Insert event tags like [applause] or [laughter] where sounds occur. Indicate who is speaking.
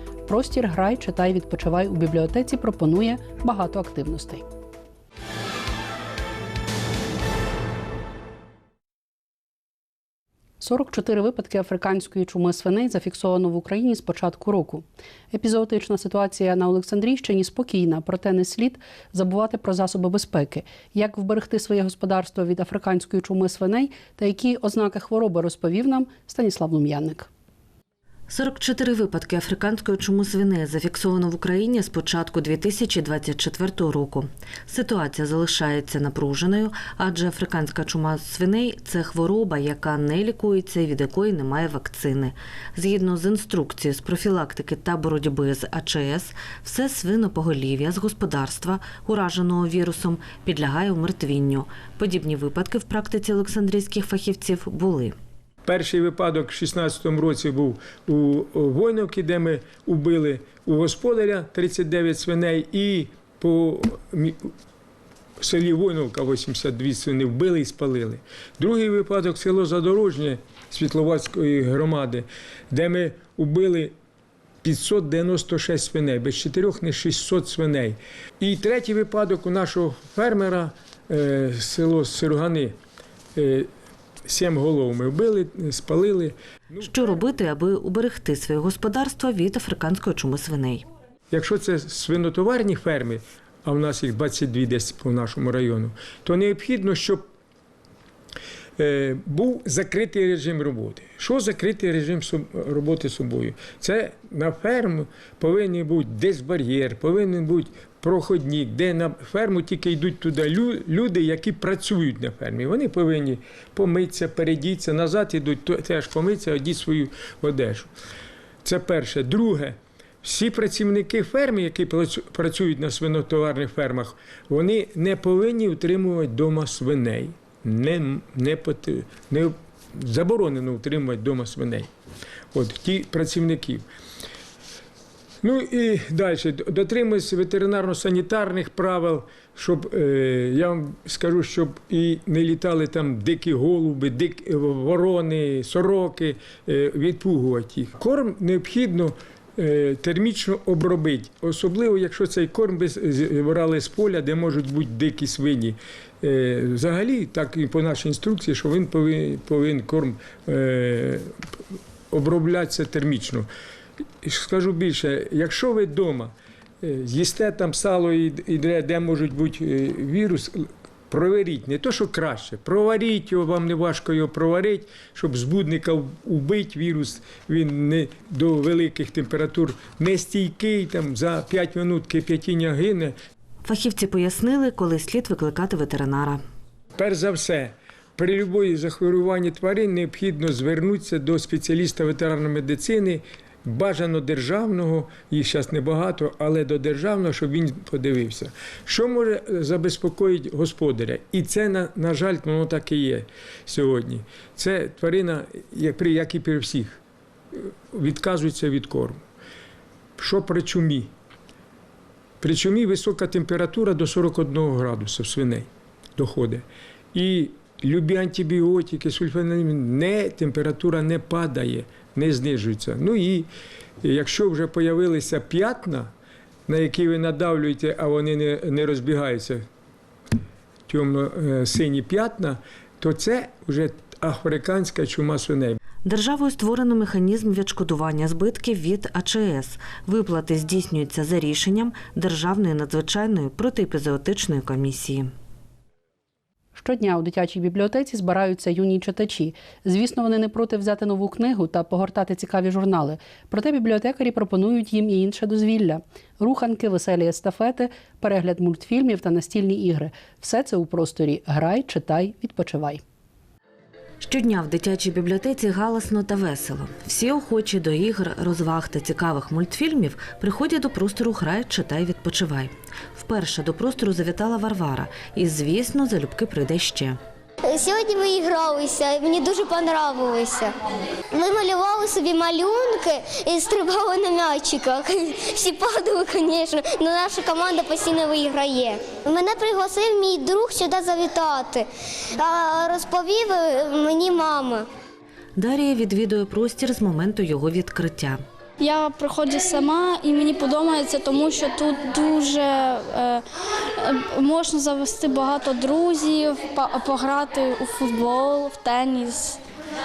Speaker 1: Простір грай, читай, відпочивай у бібліотеці пропонує багато активностей. – 44 випадки африканської чуми свиней зафіксовано в Україні з початку року. Епізоотична ситуація на Олександрійщині спокійна, проте не слід забувати про засоби безпеки, як вберегти своє господарство від африканської чуми свиней та які ознаки хвороби розповів нам Станіслав Лум'янник.
Speaker 2: 44 випадки африканської чуми свиней зафіксовано в Україні з початку 2024 року. Ситуація залишається напруженою, адже африканська чума свиней це хвороба, яка не лікується і від якої немає вакцини. Згідно з інструкцією з профілактики та боротьби з АЧС, все свинопоголів'я з господарства, ураженого вірусом, підлягає умертвінню. Подібні випадки в практиці олександрійських фахівців були.
Speaker 3: Перший випадок в 16-му році був у Войновці, де ми убили у господаря 39 свиней, і по селі Войновка 82 свини вбили і спалили. Другий випадок село Задорожнє Світловацької громади, де ми убили 596 свиней, без чотирьох не 600 свиней. І третій випадок у нашого фермера, е, село Сирогани. Сім голов ми вбили, спалили.
Speaker 2: Що робити, аби уберегти своє господарство від африканської чуми свиней?
Speaker 3: Якщо це свинотоварні ферми, а в нас їх 22 десь по нашому району, то необхідно, щоб був закритий режим роботи. Що закритий режим роботи собою? Це на ферму повинен бути десь бар'єр, повинен бути проходник, де на ферму тільки йдуть туди люди, які працюють на фермі. Вони повинні помитися, передітися, назад ідуть, то- теж помитися, одіть свою одежу. Це перше. Друге, всі працівники ферми, які працю- працюють на свинотоварних фермах, вони не повинні утримувати вдома свиней. Не, не, не заборонено утримувати вдома свиней. От ті працівників. Ну і далі дотримуюсь ветеринарно-санітарних правил, щоб е, я вам скажу, щоб і не літали там дикі голуби, дикі ворони, сороки, е, відпугувати їх. Корм необхідно е, термічно обробити, особливо якщо цей корм брали з поля, де можуть бути дикі свині. Е, взагалі, так і по нашій інструкції, що він повинен, повинен корм е, оброблятися термічно. Скажу більше, якщо ви вдома е, з'їсте там сало і, де, де можуть бути е, вірус, проверіть, не то, що краще, проваріть його, вам не важко його проварити, щоб збудника в- убити вірус, він не до великих температур не стійкий, там за 5 минут кип'ятіння гине.
Speaker 2: Фахівці пояснили, коли слід викликати ветеринара.
Speaker 3: Перш за все, при будь-якому захворюванні тварин необхідно звернутися до спеціаліста ветеринарної медицини, бажано державного, їх зараз небагато, але до державного, щоб він подивився. Що може забезпокоїти господаря? І це, на, на жаль, воно так і є сьогодні. Це тварина, як і при всіх, відказується від корму. Що при чумі? При чумі висока температура до 41 градуса в свиней доходить. І любі антибіотики, сульфанамін, не, температура не падає, не знижується. Ну і якщо вже з'явилися п'ятна, на які ви надавлюєте, а вони не, не розбігаються, темно-сині п'ятна, то це вже африканська чума свиней.
Speaker 2: Державою створено механізм відшкодування збитків від АЧС. Виплати здійснюються за рішенням Державної надзвичайної протиепізоотичної комісії.
Speaker 1: Щодня у дитячій бібліотеці збираються юні читачі. Звісно, вони не проти взяти нову книгу та погортати цікаві журнали. Проте бібліотекарі пропонують їм і інше дозвілля: руханки, веселі естафети, перегляд мультфільмів та настільні ігри. Все це у просторі Грай, читай, відпочивай.
Speaker 2: Щодня в дитячій бібліотеці галасно та весело. Всі охочі до ігр, розваг та цікавих мультфільмів приходять до простору Грай, читай, відпочивай. Вперше до простору завітала Варвара, і, звісно, залюбки прийде ще.
Speaker 4: Сьогодні ми гралися, і мені дуже понравилося. Ми малювали собі малюнки і стрибали на м'ячиках. [laughs] Всі падали, звісно, але наша команда постійно виграє. Мене пригласив мій друг сюди завітати, а розповів мені мама.
Speaker 2: Дарія відвідує простір з моменту його відкриття.
Speaker 5: Я приходжу сама і мені подобається, тому що тут дуже е, е, можна завести багато друзів, пограти у футбол, в теніс